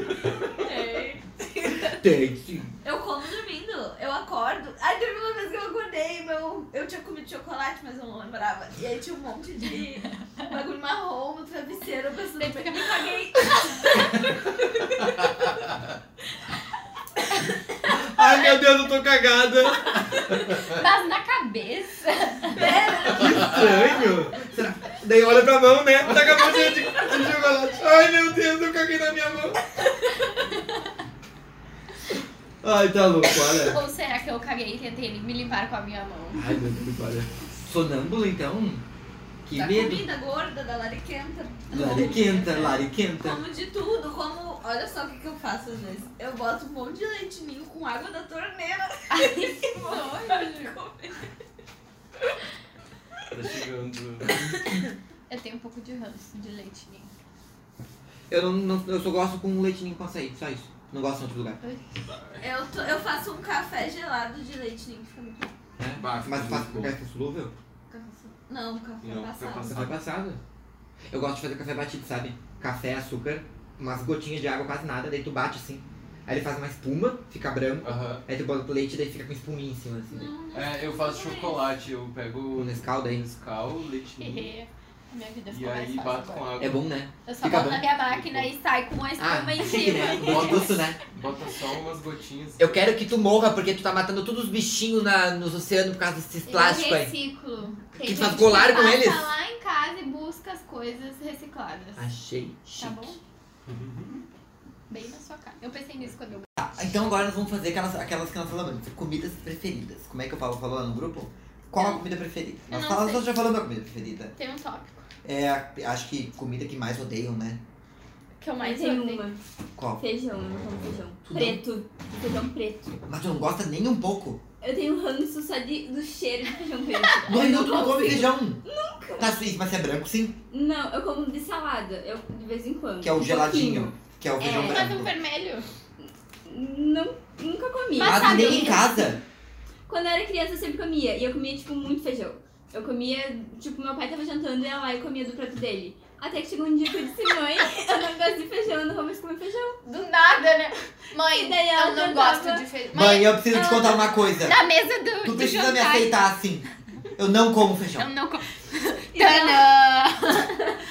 É. Tem sim. Eu como dormindo, eu acordo. Aí teve uma vez que eu acordei, meu, eu tinha comido chocolate, mas eu não lembrava. E aí tinha um monte de bagulho marrom no travesseiro, eu pensando, Deve me caguei. Ai meu Deus, eu tô cagada. É. Mas Tá na cabeça. Estranho. Será? Daí olha pra mão, né? Tá com a mão cheia de, de chocolate. Ai meu Deus, eu caguei na minha mão. Ai, tá louco, olha. Ou será que eu caguei e tentei me limpar com a minha mão? Ai meu Deus, olha. Sonâmbulo então? Que Tá da tá medo. comida gorda, da lariquenta. Lariquenta, lariquenta. Como de tudo, como. Olha só o que, que eu faço às vezes. Eu boto um monte de leite ninho com água da torneira. Tá chegando. Eu tenho um pouco de ranço de leite né? ninho. Eu, não, não- eu só gosto com leite ninho com açaí, só isso. Não gosto em outro lugar. Uhum. Eu, to- eu faço um café gelado de leite ninho. fica muito bom. Bah, Mas muito faço com bom. café solúvel? Não, café Não, café passado. Café passado. Eu gosto de fazer café batido, sabe? Café, açúcar, umas gotinhas de água, quase nada. Daí tu bate assim. Aí ele faz uma espuma, fica branco. Aham. Aí tu bota o leite, daí fica com espuminha em cima, assim. né? É, eu faço chocolate, eu pego O Nescau daí. Nescau, leite ninho, a minha vida e ficou mais aí fácil bato com agora. água. É bom, né? Eu só Fica boto bom. na minha máquina e sai com uma espuma em chique, né? cima. Bom gosto, né? Bota só umas gotinhas. Eu quero que tu morra porque tu tá matando todos os bichinhos na, nos oceanos por causa desses plásticos Eu aí. reciclo. Tem Que tu faz gente colar que com passa eles? lá em casa e busca as coisas recicladas. Achei Tá chique. bom? Uhum. Bem na sua cara. Eu pensei nisso quando eu. Tá, então agora nós vamos fazer aquelas, aquelas que nós falamos, comidas preferidas. Como é que o Paulo falou lá no grupo? Qual a comida preferida? Eu Nós, não falamos, sei. nós já falamos da comida preferida. Tem um tópico É, a- acho que comida que mais odeiam, né? que eu mais tem odeio. uma. Qual? Feijão, eu não como feijão. Tu não- Preto. Feijão preto. Mas tu não gosta nem um pouco. Eu tenho ranço só de, do cheiro de feijão preto. Não, Eu não, tu não come consigo. feijão. Nunca. Tá, sim, mas é branco, sim. Não, eu como de salada. Eu, de vez em quando. Que é o Um geladinho. Que é o feijão É. Mas um branco. vermelho. pouquinho. Não, nunca comi. Mas Mas sabe- nem em casa. Quando eu era criança, eu sempre comia. E eu comia, tipo, muito feijão. Eu comia, tipo, meu pai tava jantando e ia lá e comia do prato dele. Até que chegou um dia que eu disse, mãe, eu não gosto de feijão, eu não vou mais comer feijão. Do nada, né? E Mãe, daí ela eu não jantava. gosto de feijão. Mãe, eu preciso te contar uma coisa. na mesa do. Tu do precisa me jantar. aceitar assim. Eu não como feijão. Eu não como. E daí ela, Tadã!